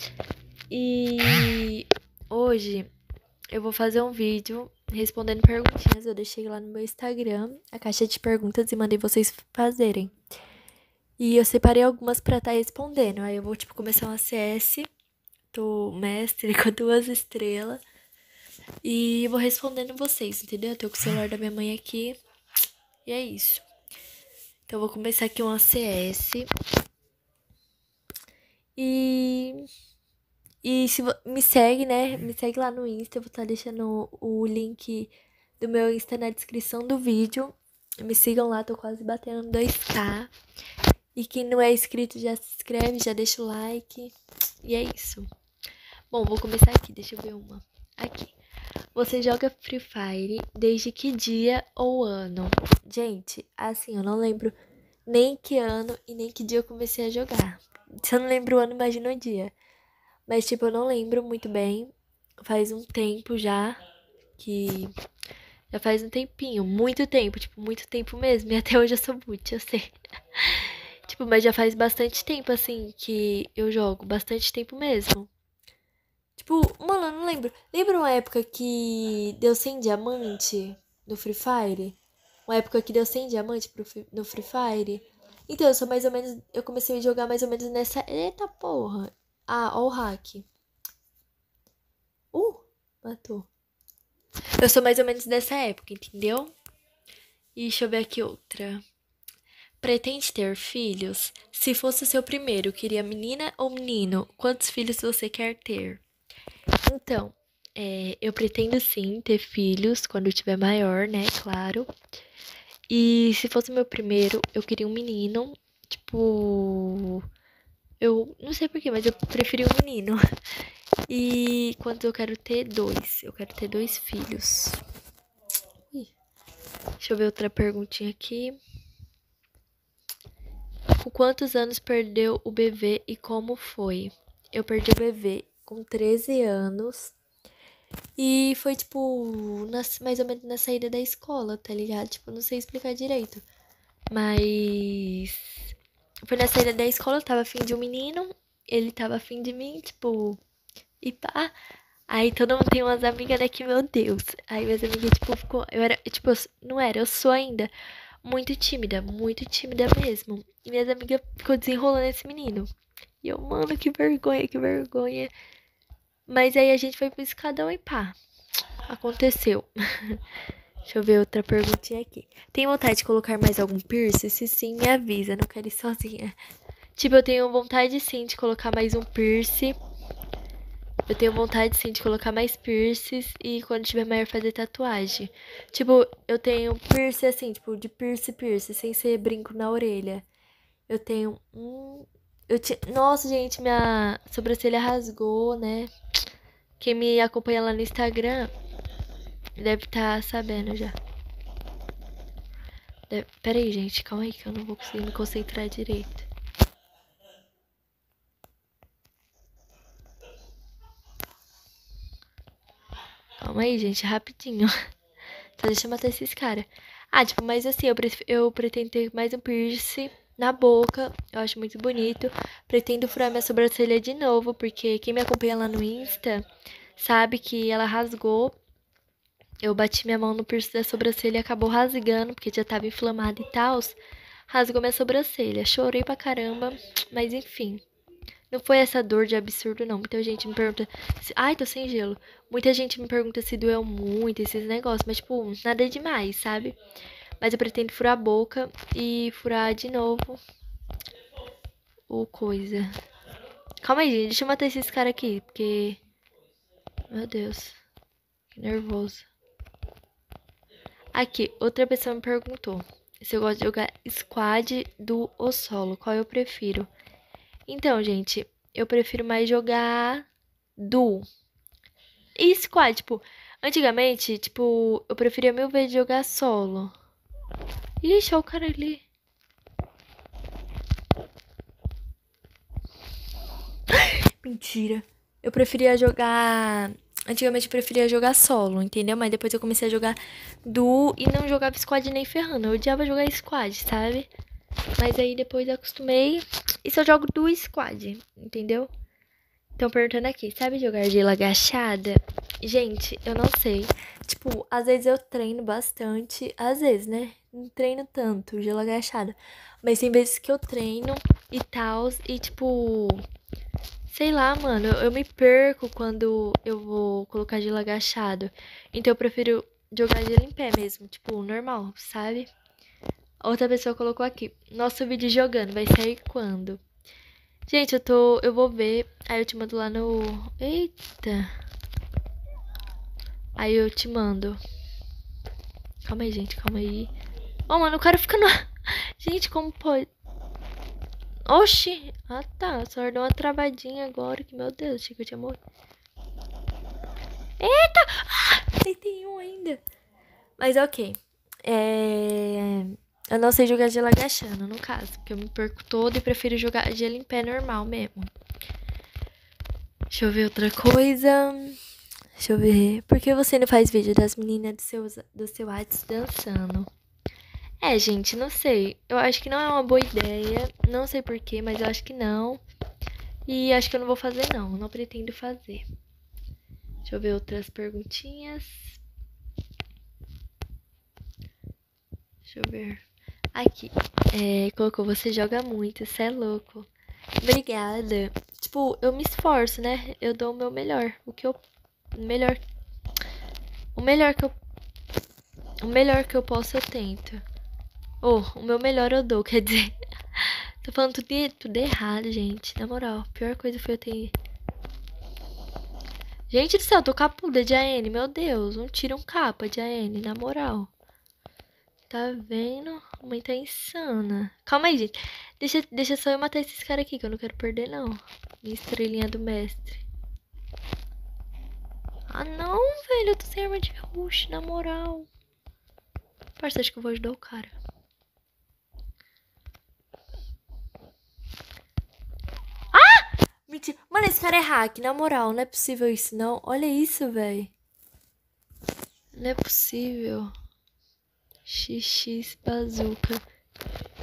E hoje eu vou fazer um vídeo respondendo perguntinhas. Eu deixei lá no meu Instagram a caixa de perguntas e mandei vocês fazerem. E eu separei algumas pra estar tá respondendo. Aí eu vou, tipo, começar um ACS. Tô mestre com duas estrelas. E vou respondendo vocês, entendeu? Eu tô com o celular da minha mãe aqui. E é isso. Então, vou começar aqui um ACS. E. E se me segue, né? Me segue lá no Insta. Eu vou estar tá deixando o link do meu Insta na descrição do vídeo. Me sigam lá, tô quase batendo 2k. E quem não é inscrito já se inscreve, já deixa o like. E é isso. Bom, vou começar aqui, deixa eu ver uma. Aqui. Você joga Free Fire desde que dia ou ano? Gente, assim, eu não lembro nem que ano e nem que dia eu comecei a jogar. Se eu não lembro o ano, imagina o dia. Mas, tipo, eu não lembro muito bem. Faz um tempo já que. Já faz um tempinho, muito tempo, tipo, muito tempo mesmo. E até hoje eu sou boot, eu sei. tipo, mas já faz bastante tempo, assim, que eu jogo. Bastante tempo mesmo. Tipo, mano, eu não lembro. Lembra uma época que deu 100 diamante no Free Fire? Uma época que deu 100 diamante pro, no Free Fire? Então, eu sou mais ou menos. Eu comecei a jogar mais ou menos nessa. Eita porra! Ah, ó o hack. Uh! Matou. Eu sou mais ou menos dessa época, entendeu? E deixa eu ver aqui outra. Pretende ter filhos? Se fosse o seu primeiro, queria menina ou menino? Quantos filhos você quer ter? Então, é, eu pretendo sim ter filhos quando eu tiver maior, né? Claro. E se fosse meu primeiro, eu queria um menino. Tipo. Eu não sei porquê, mas eu preferi um menino. E quando eu quero ter dois? Eu quero ter dois filhos. Deixa eu ver outra perguntinha aqui. Com quantos anos perdeu o bebê e como foi? Eu perdi o bebê com 13 anos. E foi, tipo, na, mais ou menos na saída da escola, tá ligado? Tipo, não sei explicar direito. Mas. Foi na saída da escola, eu tava afim de um menino, ele tava afim de mim, tipo. E pá. Aí todo mundo tem umas amigas daqui, meu Deus. Aí minhas amigas, tipo, ficou. Eu era, tipo, não era, eu sou ainda muito tímida, muito tímida mesmo. E minhas amigas ficou desenrolando esse menino. E eu, mano, que vergonha, que vergonha. Mas aí a gente foi pro escadão e pá. Aconteceu. Deixa eu ver outra perguntinha aqui. Tem vontade de colocar mais algum piercing? Se sim, me avisa. Não quero ir sozinha. Tipo, eu tenho vontade sim de colocar mais um piercing. Eu tenho vontade sim de colocar mais piercings e quando tiver maior fazer tatuagem. Tipo, eu tenho piercing assim, tipo, de piercing, piercing, sem ser brinco na orelha. Eu tenho um. Eu tinha. Nossa, gente, minha sobrancelha rasgou, né? Quem me acompanha lá no Instagram deve estar tá sabendo já. Deve... Pera aí, gente. Calma aí que eu não vou conseguir me concentrar direito. Calma aí, gente. Rapidinho. Só deixa eu matar esses caras. Ah, tipo, mas assim, eu, pre eu pretendo ter mais um piercing na boca. Eu acho muito bonito. Pretendo furar minha sobrancelha de novo, porque quem me acompanha lá no Insta sabe que ela rasgou. Eu bati minha mão no piercing da sobrancelha e acabou rasgando, porque já tava inflamada e tal. Rasgou minha sobrancelha. Chorei pra caramba, mas enfim. Não foi essa dor de absurdo, não. Muita gente me pergunta. Se... Ai, tô sem gelo. Muita gente me pergunta se doeu muito esses negócios. Mas, tipo, nada demais, sabe? Mas eu pretendo furar a boca e furar de novo o coisa. Calma aí, gente. Deixa eu matar esses caras aqui, porque... Meu Deus. Que nervoso. Aqui, outra pessoa me perguntou se eu gosto de jogar squad do ou solo. Qual eu prefiro? Então, gente, eu prefiro mais jogar do. E squad, tipo, antigamente, tipo, eu preferia mil vezes jogar solo. Ixi, olha o cara ali. Mentira. Eu preferia jogar. Antigamente eu preferia jogar solo, entendeu? Mas depois eu comecei a jogar duo e não jogava squad nem ferrando. Eu odiava jogar squad, sabe? Mas aí depois eu acostumei. E só jogo do squad, entendeu? Estão perguntando aqui, sabe jogar gelo agachada? Gente, eu não sei. Tipo, às vezes eu treino bastante. Às vezes, né? Não treino tanto, gelo agachada. Mas tem vezes que eu treino e tal. E tipo. Sei lá, mano. Eu, eu me perco quando eu vou colocar gelo agachado. Então eu prefiro jogar gelo em pé mesmo. Tipo, normal, sabe? Outra pessoa colocou aqui. Nosso vídeo jogando vai sair quando? Gente, eu tô. Eu vou ver. Aí eu te mando lá no. Eita. Aí eu te mando. Calma aí, gente, calma aí. Oh, mano, o cara fica no. Gente, como pode. Oxi! Ah, tá. Só deu uma travadinha agora. Que meu Deus, achei que eu tinha morrido. Eita! Ah, tem um ainda. Mas ok. É. Eu não sei jogar gelo agachando, no caso. Porque eu me perco todo e prefiro jogar gelo em pé normal mesmo. Deixa eu ver outra coisa. Deixa eu ver. Por que você não faz vídeo das meninas do seu, do seu WhatsApp dançando? É, gente, não sei. Eu acho que não é uma boa ideia. Não sei porquê, mas eu acho que não. E acho que eu não vou fazer, não. Não pretendo fazer. Deixa eu ver outras perguntinhas. Deixa eu ver. Aqui. É, colocou, você joga muito, você é louco. Obrigada. Tipo, eu me esforço, né? Eu dou o meu melhor. O que eu. Melhor. O melhor que eu. O melhor que eu posso, eu tento. Oh, o meu melhor eu dou, quer dizer. Tô falando tudo, tudo errado, gente. Na moral, pior coisa foi eu ter. Gente do céu, tô capuda de AN. Meu Deus, não tira um capa de AN, na moral. Tá vendo? A mãe tá insana. Calma aí, gente. Deixa, deixa só eu matar esses caras aqui, que eu não quero perder, não. Minha estrelinha do mestre. Ah, não, velho. Eu tô sem arma de rush, na moral. Parça, acho que eu vou ajudar o cara. Ah! Mentira. Mano, esse cara é hack, na moral. Não é possível isso, não. Olha isso, velho. Não é possível. XX Bazooka.